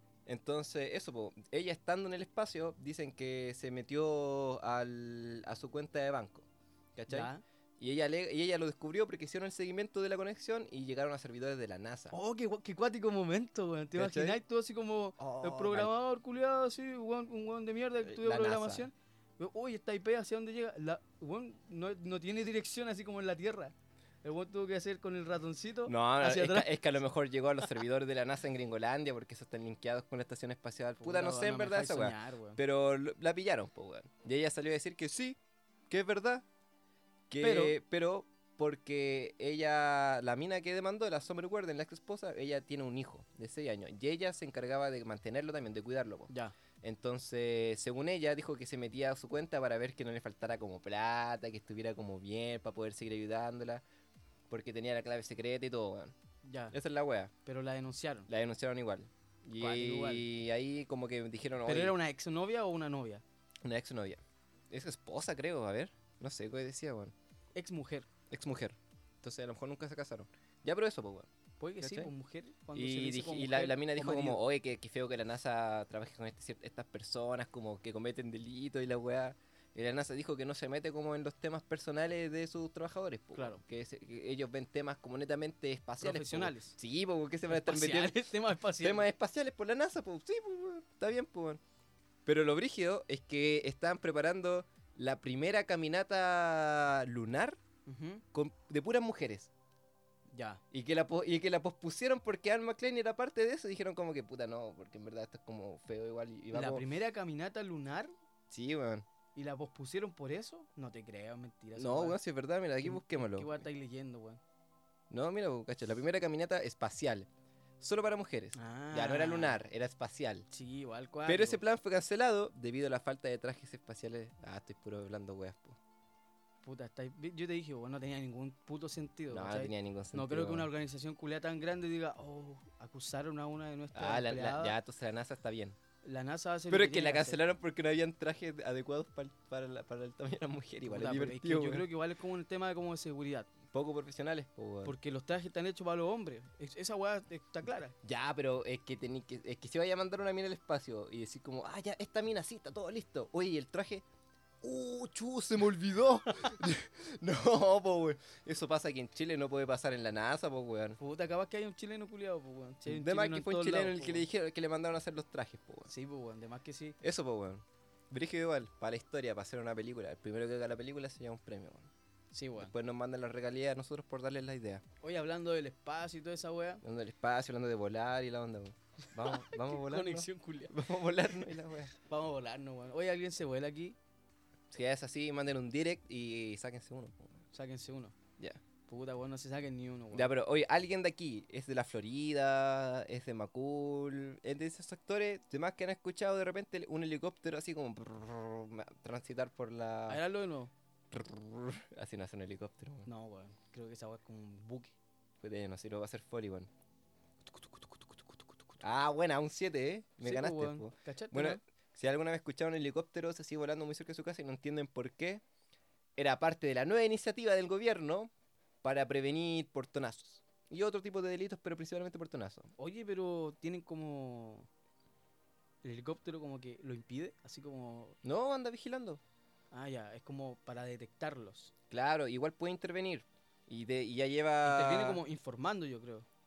Entonces, eso, po. ella estando en el espacio, dicen que se metió al, a su cuenta de banco. ¿Cachai? Ya. Y ella, ale- y ella lo descubrió porque hicieron el seguimiento de la conexión y llegaron a servidores de la NASA. Oh, qué, gua- qué cuático momento, weón. ¿Te ¿Cachai? imaginas tú así como Oh, el programador culiado, así, weón, un weón de mierda que estudia Eh, La NASA. programación? Weón, Uy, esta IP, ¿hacia dónde llega? La, weón, no, no tiene dirección así como en la Tierra. El weón tuvo que hacer con el ratoncito. No, no, es, hacia que, atrás. es que a lo mejor llegó a los servidores de la NASA en Gringolandia porque esos están linkeados con la estación espacial. Puta, no sé en me verdad dejáis esa weá. soñar, weón. Pero lo- la pillaron, po, weón. Y ella salió a decir que sí, que es verdad. Que, pero, Pero- porque ella, la mina que demandó, la Summer Warden, la ex esposa, ella tiene un hijo de 6 años. Y ella se encargaba de mantenerlo también, de cuidarlo, po. Ya. Entonces, según ella, dijo que se metía a su cuenta para ver que no le faltara como plata, que estuviera como bien, para poder seguir ayudándola. Porque tenía la clave secreta y todo, weón. Ya, Esa es la wea. pero la denunciaron. La denunciaron igual. Y Cuático igual. ahí como que dijeron, ¿Pero "Oye, era una exnovia o una novia? Una ex novia. Ex esposa, creo, a ver. No sé qué decía, weón. Ex mujer. Ex mujer. Entonces a lo mejor nunca se casaron. Ya, pero eso, pues, weón. Puede que sí, ¿Cachai? pues mujer. Cuando se le Y, dice dije- como y la, mujer la mina o dijo como, marido. oye, qué, qué feo que la NASA trabaje con este cier- estas personas como que cometen delitos y la weá. Y la NASA dijo que no se mete como en los temas personales de sus trabajadores, po, Claro. weón. Que, se- que ellos ven temas como netamente espaciales. po, Profesionales. weón. sí, po, porque se van a estar metiendo Espaciales, tema espacial. temas espaciales por la NASA, pues sí, pues, weón, está bien, pues. weón. Pero lo brígido es que estaban preparando la primera caminata lunar Ujú, con- de puras mujeres. Ya. Y que, la, po- y que la pospusieron porque Anne McLean era parte de eso. Y dijeron como que puta no, porque en verdad esto es como feo igual. Y, y la vamos- primera caminata lunar Sí, weón. y la pospusieron por eso. No te creo, mentira. esa No, weá. weón, si es verdad, mira, aquí ¿Qué- busquémoslo. ¿Qué weá estáis leyendo, weón? No, mira, pues, cacho, la primera caminata espacial. Solo para mujeres. Ya no era Ah, pues. lunar, era espacial. Sí, igual, cual. Pero ese plan fue cancelado debido a la falta de trajes espaciales. Ah, estoy puro hablando weas, po. Puta, estáis- vi- yo te dije, weón, no tenía ningún puto sentido. No, no ¿cachai? tenía ningún sentido. No creo que una weón. organización culia tan grande diga, oh, acusaron a una de nuestras. Ah, la, la- empleadas. ya, entonces la NASA está bien. La NASA hace. lo Pero es que tiene la hacer. cancelaron porque no habían trajes adecuados para, para, la- para el tamaño de la mujer. Igual Puta, es pero es que divertido, yo weón. creo que igual es como un tema de, como de seguridad. Poco profesionales, po, weón. Porque los trajes están hechos para los hombres. Es- esa weá está clara. Ya, pero es que tení que es que si vaya a mandar una mina al espacio y decir como, ah, ya, esta mina sí, está todo listo. Oye, ¿y el traje... ¡Uh, chu! ¡Se me olvidó! no, po, weón. Eso pasa que en Chile no puede pasar en la NASA, po, weón. Puta, capaz que hay un chileno culiado, pues, weón. Si hay un De más chileno que en fue un todos chileno lados, el po, que le weón. dijeron, que le mandaron a hacer los trajes, po, weón. Sí, pues, weón, de más que sí. Eso, pues, weón. Brígido igual, para la historia, para hacer una película. El primero que haga la película se lleva un premio, weón. Sí, weón. Después nos mandan las regalías a nosotros por darles la idea. Hoy hablando del espacio y toda esa weá. Hablando del espacio, hablando de volar y la onda, weón. Vamos, vamos a volar. Conexión culia. Vamos a volarnos y la weá. Vamos a volarnos, weón. Hoy alguien se vuela aquí, Si es así, manden un direct y sáquense uno. po, weón. sáquense uno. Ya. Puta, weón, no se saquen ni uno, weón. Ya, pero oye, alguien de aquí es de la Florida, es de Macul, es de esos actores, demás que han escuchado de repente un helicóptero así como prrrr, ma- transitar por A la. ver, hazlo de nuevo. prrrr, Así no hace un helicóptero, weón. No, weón. Creo que esa weá es como un buque. Puta, ya no sirve, va a ser Folly, weón. Ah, buena, un 7, ¿eh? Me Sí, po, ganaste, weón. po. ¿Cachaste, Bueno, weón? si alguna vez escucharon helicópteros así volando muy cerca de su casa y no entienden por qué, era parte de la nueva iniciativa del gobierno para prevenir portonazos. Y otro tipo de delitos, pero principalmente portonazos. Oye, pero tienen como. El helicóptero como que lo impide, así como. No, anda vigilando. Ah, ya, es como para detectarlos. Claro, igual puede intervenir. Y, de, y ya lleva. Interviene como informando, yo creo.